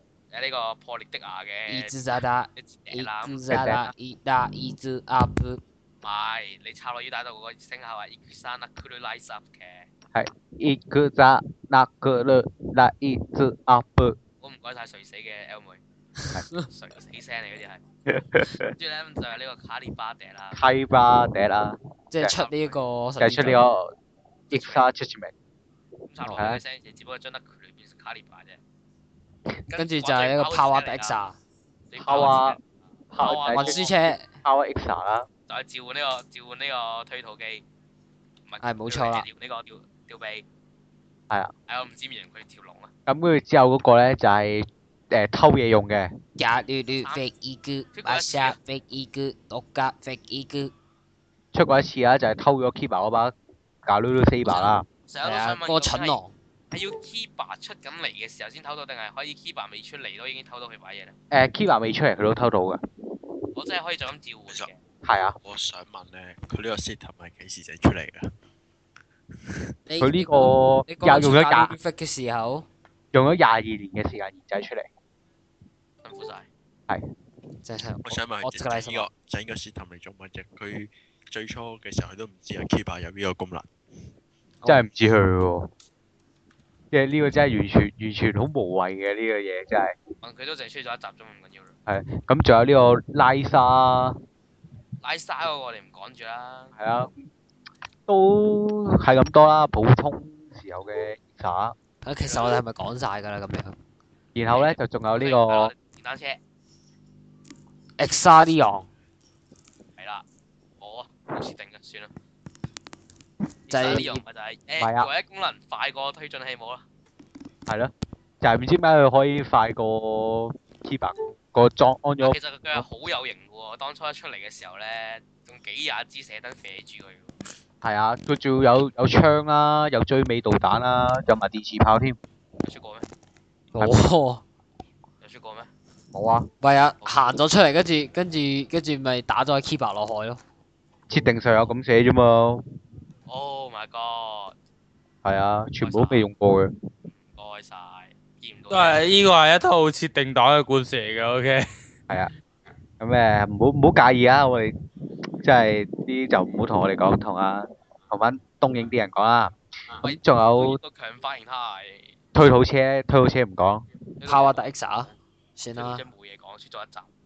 誒呢個破裂的牙一嘅支咋得，一支一笛啦，支唔咋得，一打一支 up，係你插落腰帶度嗰個聲效係 Equisan Luck Clue Lights Up 嘅。一個扎那個勒那一隻阿伯。好唔該晒垂死嘅 L 妹，係 垂死聲嚟嗰啲係。跟住咧就係呢個卡利巴笛啦，溪巴笛啦，即係出呢個就十係二集。出呢個 extra judgment，咁插落去嘅聲，只不過將 Luck Clue 變成卡利巴啫。跟住就係一個 Power X 啊啊， Power 運 power 運輸車 power extra 啦，就係啊召喚呢個召喚呢個推土機，唔係係冇錯啦調呢個吊吊臂，係啊，係我唔知形容佢條龍啊，咁跟住之後嗰個咧就係誒偷嘢用嘅，廿六六 fake E 一個，八十 fake E 一個，六甲 fake E 一個。出過一次啦，就係偷咗 Kiba 嗰把 Galulu Saber 啦，成日係都啊想，問嗰個蠢係狼係要 Kiba 出緊嚟嘅時候先偷到，定係可以 Kiba 未出嚟都已經偷到佢把嘢咧？誒 Kiba 未出嚟佢都偷到嘅，我真係可以就咁召喚嘅，係啊，我想問咧，佢呢個 system 係幾時整出嚟㗎？你佢呢個又用咗廿 fake 嘅時候，用咗廿二年嘅時間研製出嚟，辛苦晒。真係我想問我佢真係整呢個整個 system 嚟做乜啫？佢最初嘅時候佢都唔知啊 Keeper 有呢個功能。真係唔知佢喎，即係呢個真係完全完全好無謂嘅呢個嘢真係。問佢都淨係出咗一集啫嘛，唔緊要啦。咁仲有呢個拉沙，拉沙嗰個我哋唔講住啦，係啊，都係咁多啦，普通時候嘅耍。啊，其實我哋係咪講晒㗎啦咁樣然後咧就仲有哦呢係啦啊個電單車？Exarion 係啦，我啊冇設定嘅，算啦。就係呢樣咪就係係啊誒唯一功能快過推進器冇啦，係咯，就係唔知點解佢可以快過 Kiba 個裝安但咗其實佢係好有型嘅喎，當初一出嚟嘅時候咧，用幾廿支射燈射住佢喎。係啊，佢仲要有有槍啦，有追尾導彈啦，有埋電磁炮添。有出過咩？哦。有出過咩？冇啊，唔係啊，行咗出嚟，跟住跟住跟住咪打咗 Kiba 落海咯。設定上有咁寫啫嘛。 Oh my god！係啊，全部都未用過嘅。唔該晒，見唔都到係你。呢個係一套設定黨嘅故事嚟嘅，OK。 咁誒，唔好唔好介意啊，我哋即係呢啲就唔好同我哋講，同啊同翻東影啲人講啦。咁仲有都強化形態。推土車，推土車唔講， Power X 啊，算啦真。冇嘢講，出咗一集。